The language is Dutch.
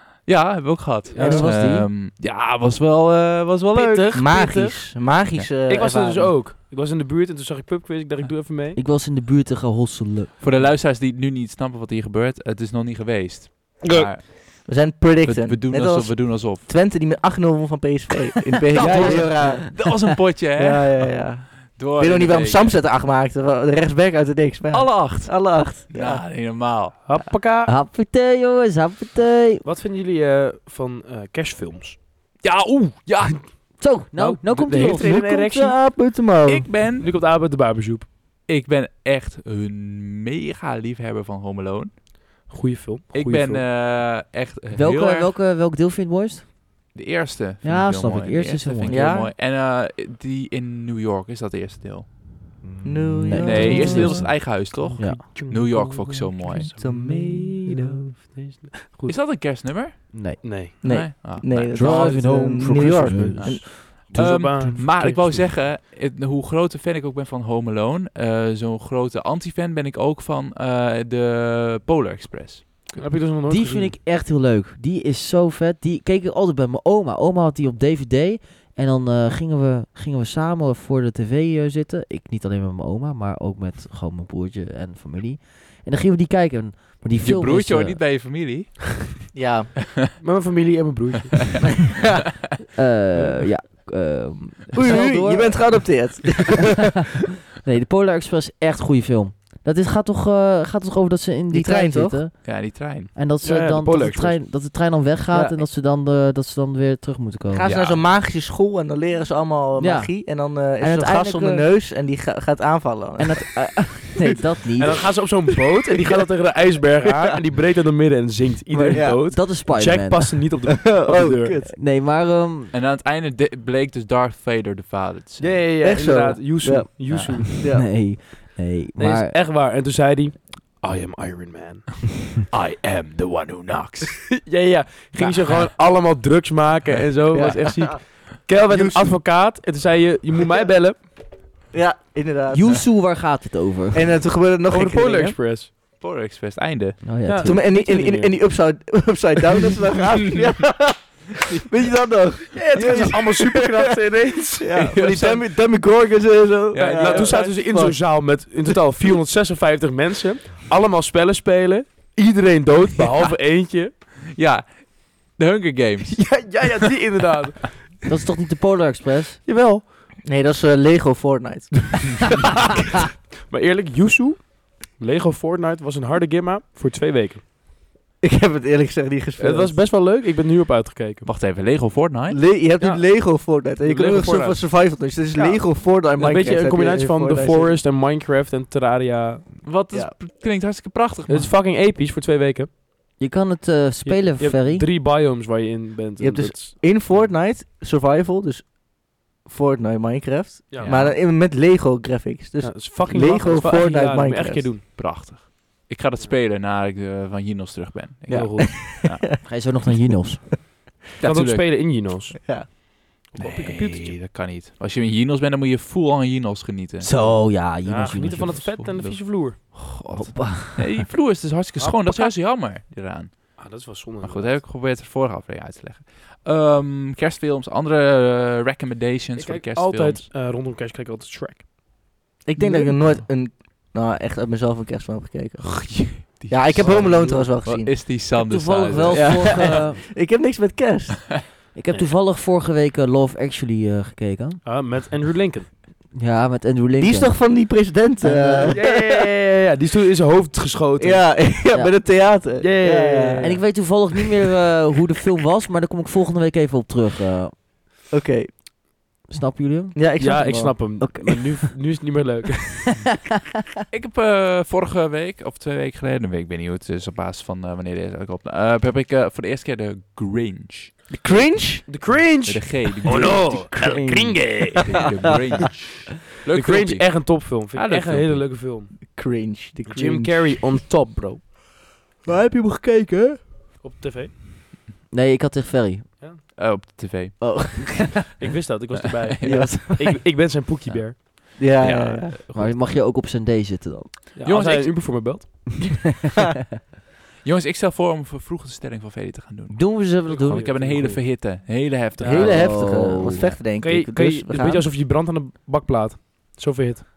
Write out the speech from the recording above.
Ja, hebben we ook gehad. Ja, dat was die. Ehm, ja, was wel, eh, was wel leuk. Pittig, pittig. Magisch. Magisch. eh, Ik was er dus ervaring. ook. Ik was in de buurt en toen zag ik pubquiz. Ik dacht, ik doe even mee. Ik was in de buurt te gaan hosselen. Voor de luisteraars die nu niet snappen wat hier gebeurt, het is nog niet geweest. Ja. Maar We zijn we, predicten. we, doen Net alsof, als we doen alsof. Twente die met 8-0 won van PSV. In de beker. Dat ja, was- heel raar. Dat was een potje, hè? Oh, Ja, ja, ja. Door Ik weet in nog niet de waarom week. Samzet er 8 maakte. wa- De rechtsback uit het niks. maar ja. Alle acht. Alle acht. Ja, Ja. niet normaal. Happaka. Happetee jongens, happetee. Wat vinden jullie eh, van eh, cashfilms? Ja, oeh. Ja, Zo, nou, nou, de- komt de hij hele op. trainer Nu komt erectie. de- Ja, Boeteman. ik ben, Nu komt Abe uit de barbershop. Oh. ik ben echt een mega liefhebber van Home Alone. Goeie film. Ik goeie ben film. eh, echt Welke, heel erg... welke, welk deel vind je het mooist? De eerste vind Ja, ik heel snap mooi. ik. De Eerste is heel vind ik mooi. heel Ja? mooi. En eh, die in New York, is dat de eerste deel? New Nee, York. Nee, het de eerste deel was eerste. het eigen huis, toch? Ja. eh, New York vond ik zo mooi. Goed. Is dat een kerstnummer? Nee. Nee. Nee. Ah, Nee, nee. dat Driving was, home eh, for New York. Christmas. En- Doe Ehm, zo maar. Maar ik wou Kerstfilm. zeggen, het- hoe grote fan ik ook ben van Home Alone, eh, zo'n grote anti-fan ben ik ook van eh, de Polar Express. Heb je dus nog nooit Die vind ik echt heel leuk. Die is zo vet. Die keek ik altijd bij mijn oma. Oma had die op DVD. En dan eh, gingen, we, gingen we samen voor de tv eh, zitten. Ik niet alleen met mijn oma, maar ook met gewoon mijn broertje en familie. En dan gingen we die kijken. En- Maar die Je film is, broertje hoor, eh, niet bij je familie. Ja. Met mijn familie en mijn broertje. eh, ja. ehm, Oei, snel oei, door. je bent geadopteerd. nee, de Polar Express is echt een goede film. Dat is, gaat, toch, eh, gaat toch over dat ze in die, Die trein, toch? zitten? Ja, die trein. En dat, ze Ja, ja, de dan, Polar dat, de Express. trein, dat de trein dan weggaat Ja, en dat ze, dan, eh, dat ze dan weer terug moeten komen. Gaan ze Ja. naar zo'n magische school en dan leren ze allemaal eh, Ja. magie. En dan eh, En is er een gast uiteindelijk, om de eh, neus en die ga- gaat aanvallen. En dat, eh, nee, dat niet. En dan gaan ze op zo'n boot en die gaat dan tegen de ijsberg aan. En die breekt door de midden en zinkt iedereen Maar ja, dood. Dat is Jack Spider-Man. past er niet op de, op de oh, deur. kut. Nee, maar ehm, En aan het einde de- bleek dus Darth Vader de vader te Ja, zijn. ja, ja, Echt zo. inderdaad. Yuzu. Ja. Yuzu. Nee, Ja. nee, nee, maar... maar is echt waar. En toen zei hij... I am Iron Man. I am the one who knocks. ja, ja. Ging ze gewoon allemaal drugs maken en zo. Ja. was echt ziek. Kel werd een advocaat. En toen zei je, je moet mij bellen. Ja, inderdaad. Yuzu, waar gaat het over? En eh, toen gebeurde er nog Over een de Polar Express. Polar Express, einde. Oh, ja, Ja. tuurlijk. Toen, en, die, en, die- en die upside, upside down, dat ze dan gaan. Ja. Weet je dat nog? Ja, het Ja, ja. allemaal superkrachten ineens. Ja, van die zo- Demi, Demigorgons en zo. Ja, Nou, toen zaten ze in zo'n zaal met in totaal 456 mensen. Allemaal spellen spelen. Iedereen dood, behalve eentje. Ja, de Hunger Games. Ja, ja, ja, die inderdaad. Dat is toch niet de Polar Express? Jawel. Nee, dat is eh, Lego Fortnite. Maar eerlijk, Yusu, Lego Fortnite was een harde gimma voor twee weken. Ik heb het eerlijk gezegd niet gespeeld. Het was best wel leuk, ik ben er nu op uitgekeken. Wacht even, Lego Fortnite? Le- je hebt Ja. nu Lego Fortnite en je Lego kunt ook nog zo Fortnite. van survival dus Het is Ja. Lego Fortnite Een Minecraft. beetje heb een je combinatie in van The Fortnite zitten. Forest en Minecraft en Terraria. Wat is, Ja. klinkt hartstikke prachtig, man. Het is fucking episch voor twee weken. Je kan het eh, Je- je spelen, hebt Ferry. drie biomes waar je in bent. Je hebt en dus- dat is- In Fortnite, survival, dus Fortnite Minecraft. ja. Ja. Maar dan in- met Lego graphics. Dus Ja, het is fucking Lego lachen, het is wel echt Fortnite hilarisch, moet je echt een Minecraft. keer doen. Prachtig. Ik ga dat spelen nadat ik eh, van Jinos terug ben. Ik Ja. Heel goed. Ga je zo nog naar Jinos? Je kan ook tuurlijk. spelen in Genos. ja. op je computertje. Nee, dat kan niet. Als je in Jinos bent, dan moet je full aan Jinos genieten. Zo, ja, Jinos. Ja, Jinos, genieten van het Jinos. vet en de vieze vloer. God. Hoppa. Nee, die vloer is dus hartstikke schoon. Dat is juist jammer eraan. Ah, dat is wel zonde. Maar goed, dat heb ik geprobeerd de vorige aflevering uit te leggen. Ehm, kerstfilms, andere eh, recommendations Ik voor de kijk kerstfilms. altijd, eh, rondom kerst kijk ik altijd Shrek. Ik denk dat ik nog nooit een nou echt uit mezelf een kerstfilm heb gekeken. Ja, ik heb Home Alone trouwens wel Wat gezien. is die Sander toevallig wel Sander? Ja. vorige, Ah, Ik heb niks met kerst. ik heb toevallig vorige week eh, Love Actually eh, gekeken. Ah, met Andrew Lincoln. Ja, met Andrew Lincoln. Die is toch van die president? eh, Eh, Ja, ja, ja, ja, ja. Die is toen in zijn hoofd geschoten. ja, ja, bij het theater. Ja, ja, ja, ja. En ik weet toevallig niet meer eh, hoe de film was, maar daar kom ik volgende week even op terug. eh. Oké. snappen jullie hem? Ja, ik snap ja, hem ik wel. snap hem. Oké. Maar nu, nu is het niet meer leuk. Ik heb eh, vorige week, of twee weken geleden, een week, ik weet niet hoe het is op basis van eh, wanneer deze uitkomt, eh, heb ik eh, voor de eerste keer de Grinch. De cringe? De Nee, cringe! De G, de Grinch. Oh no, eh, El Gringe. De, de Grinch. De Leuk Grinch, filmpje. echt een topfilm. Vind Ja, ik leuk echt een filmpje. hele leuke film. Cringe. De cringe. Jim Carrey on top, bro. Waar heb je hem gekeken? Op tv. Nee, ik had tegen Ferry. Eh, op de tv. Oh, Ik wist dat, ik was erbij. ja. Ja, ik, ik ben zijn poekiebeer. ja, Ja. ja. Maar mag je ook op zijn D zitten dan? Ja, Jongens, Jongens, hij ik- een Uber voor me belt. Jongens, ik stel voor om voor vroeg de stelling van Ferry te gaan doen. Doen we ze wel Ik Want doen? ik heb een hele verhitte, een hele heftige. Hele Oh. heftige. Wat vechten denk Kan je, ik. kan je, Dus het is we een gaan. beetje alsof je brandt aan een bakplaat. Zoveel hit.